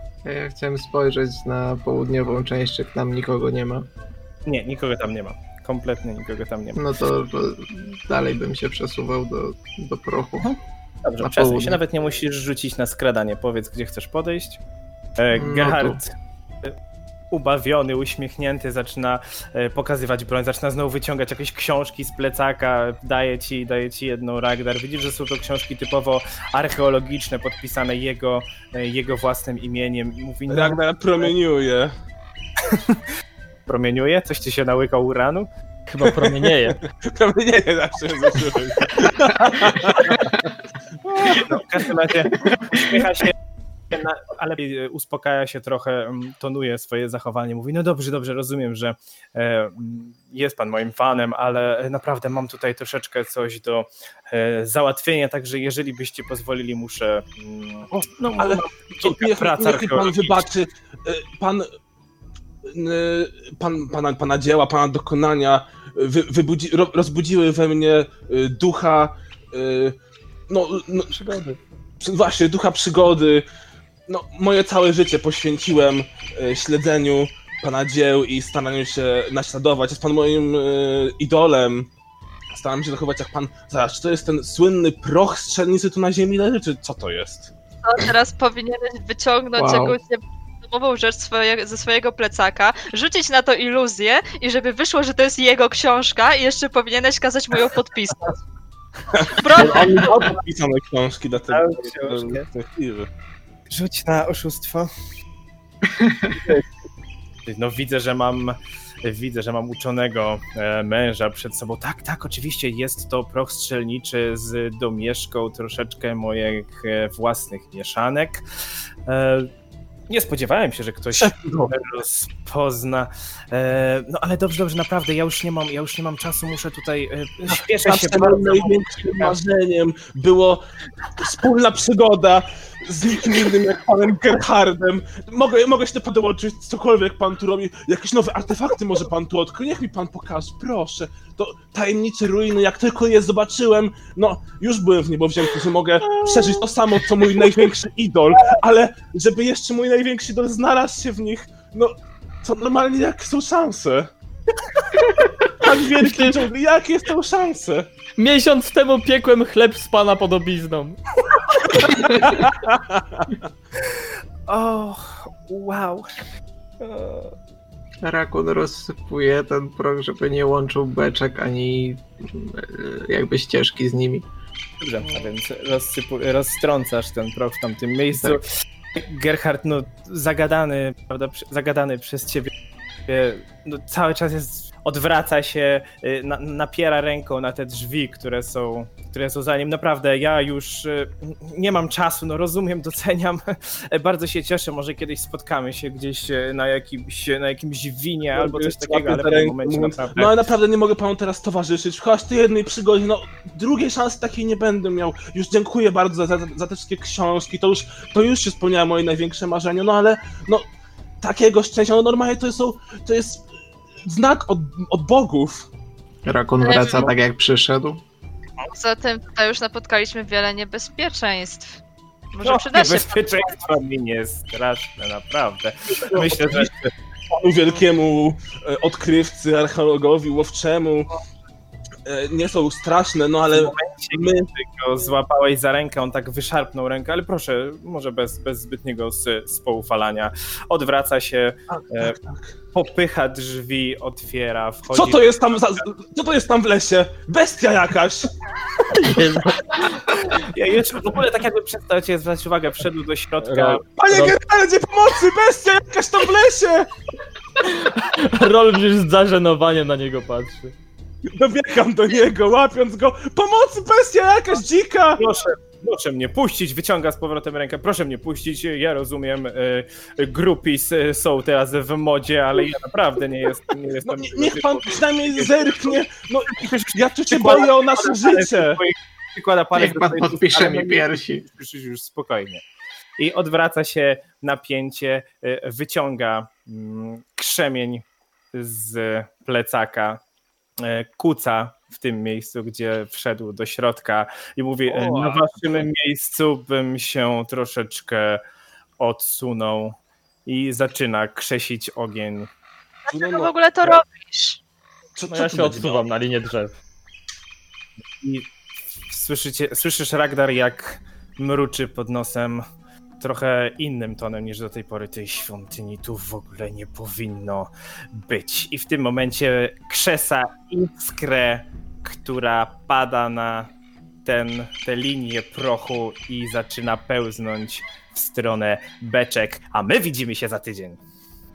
E, Ja chciałem spojrzeć na południową część, czy tam nikogo nie ma. Nie, nikogo tam nie ma. Kompletnie nikogo tam nie ma. No to ro- dalej bym się przesuwał do, do prochu. Dobrze, przesuń Na się, południe. nawet nie musisz rzucić na skradanie. Powiedz, gdzie chcesz podejść. E, No Gerhard, e, ubawiony, uśmiechnięty, zaczyna e, pokazywać broń, zaczyna znowu wyciągać jakieś książki z plecaka, daje ci, daje ci jedną Ragdar. Widzisz, że są to książki typowo archeologiczne, podpisane jego, e, jego własnym imieniem. I Mówi, no, Ragnar promieniuje. promieniuje? Coś ci się nałykał uranu? Chyba promienieje. Promienieje zawsze zaszyłem. No, w każdym razie uśmiecha się, na- ale e, uspokaja się trochę, mm, tonuje swoje zachowanie. Mówi, no dobrze, dobrze, rozumiem, że e, mm, jest pan moim fanem, ale naprawdę mam tutaj troszeczkę coś do e, załatwienia, także jeżeli byście pozwolili, muszę... mm, No, ale mam To kilka niech, prac niech mi pan archeologicznych. wybaczy. e, Pan. e, Pan, pana, pana dzieła, pana dokonania e, wy, wybudzi, ro, rozbudziły we mnie e, ducha. e, No, no, Przygody. przy- właśnie, ducha przygody. no, moje całe życie poświęciłem e, śledzeniu pana dzieł i staraniu się naśladować. Jest pan moim e, idolem. Staram się zachować jak pan. Zaraz, czy to jest ten słynny proch z strzelnicy tu na ziemi leży, czy co to jest? To teraz powinieneś wyciągnąć Wow. jakąś domową rzecz swoje, ze swojego plecaka, rzucić na to iluzję i żeby wyszło, że to jest jego książka i jeszcze powinieneś kazać mu ją podpisać. Proszę, On mi dał podpisane książki, dlatego. Dał książkę. szczęśliwy. Rzuć na oszustwo. No widzę, że mam widzę, że mam uczonego e, męża przed sobą. Tak, tak, oczywiście jest to proch strzelniczy z domieszką troszeczkę moich e, własnych mieszanek. E, Nie spodziewałem się, że ktoś rozpozna. E, No ale dobrze, dobrze, naprawdę, ja już nie mam, ja już nie mam czasu, muszę tutaj e, śpieszę się. Zawsze moim największym marzeniem było wspólna przygoda z nikim innym jak panem Gerhardem. Mogę, mogę się podłączyć, cokolwiek pan tu robi. Jakieś nowe artefakty może pan tu odkrył. Niech mi pan pokaże, proszę. To tajemnicze ruiny, jak tylko je zobaczyłem, no już byłem w niebo wzięty, że mogę przeżyć to samo, co mój największy idol, ale żeby jeszcze mój największy idol znalazł się w nich, no to normalnie jak są szanse. Tak wielkie dżungli, jakie są szanse? Miesiąc temu piekłem chleb z pana podobizną. Och, wow. Rakun rozsypuje ten proch, żeby nie łączył beczek ani e, jakby ścieżki z nimi. Dobrze, a więc rozsypu, roztrącasz ten proch w tamtym miejscu. Tak. Gerhard, no zagadany, prawda, przy- zagadany przez ciebie, e, no, cały czas jest, odwraca się, e, na, napiera ręką na te drzwi, które są, które są za nim. Naprawdę, ja już e, nie mam czasu, no rozumiem, doceniam, E, bardzo się cieszę, może kiedyś spotkamy się gdzieś e, na jakimś, na jakimś winie albo coś Jeszcze takiego, ale w łapię No, za tym rękę, momencie mówiąc, naprawdę... No ale naprawdę nie mogę panu teraz towarzyszyć. Chociaż tej jednej przygodzie, no drugiej szansy takiej nie będę miał. Już dziękuję bardzo za, za, za te wszystkie książki. To już, to już się spełniało moje największe marzenie, no ale no takiego szczęścia, no normalnie to są, to jest znak od, od bogów. Rakun Ale- wraca tak jak przyszedł. poza tym tutaj już napotkaliśmy wiele niebezpieczeństw. Może No, przyda się Bezpieczeństwo mi nie jest straszne, naprawdę. Myślę, że Panu wielkiemu e, odkrywcy, archeologowi, łowczemu. E, nie są straszne, no ale my go złapałeś za rękę, on tak wyszarpnął rękę, ale proszę, może bez, bez zbytniego s, spoufalania. Odwraca się, e, tak, popycha drzwi, otwiera, wchodzi. Co to jest tam za, co to jest tam w lesie? Bestia jakaś! Ja jeszcze w ogóle tak jakby przestał cię zwracać uwagę, wszedł do środka. Ro- Panie Rob- Geraldzie, pomocy! Bestia jakaś tam w lesie! Rolf już z zażenowaniem na niego patrzy. Dobiegam do niego, łapiąc go. Pomocy, bestia jakaś dzika! Proszę, proszę mnie puścić, wyciąga z powrotem rękę, proszę mnie puścić, ja rozumiem, e, groupies e, są teraz w modzie, ale ja naprawdę nie jestem... Nie No, jestem nie- niech pan przynajmniej zerknie. No, ja tu się Przykładam- boję o nasze życie. Przykłada palec Niech do pan swojej podpisze ust, ale mi piersi. już, już, już spokojnie. I odwraca się napięcie, y, wyciąga mm, krzemień z plecaka, y, kuca w tym miejscu, gdzie wszedł do środka i mówi, y, na waszym miejscu bym się troszeczkę odsunął i zaczyna krzesić ogień. No, tak, w ogóle to robisz. Co, No ja się odsuwam na linię drzew. I słyszycie, słyszysz Ragdar, jak mruczy pod nosem trochę innym tonem niż do tej pory tej świątyni tu w ogóle nie powinno być. I w tym momencie krzesa iskrę, która pada na ten, tę linię prochu i zaczyna pełznąć w stronę beczek, a my widzimy się za tydzień.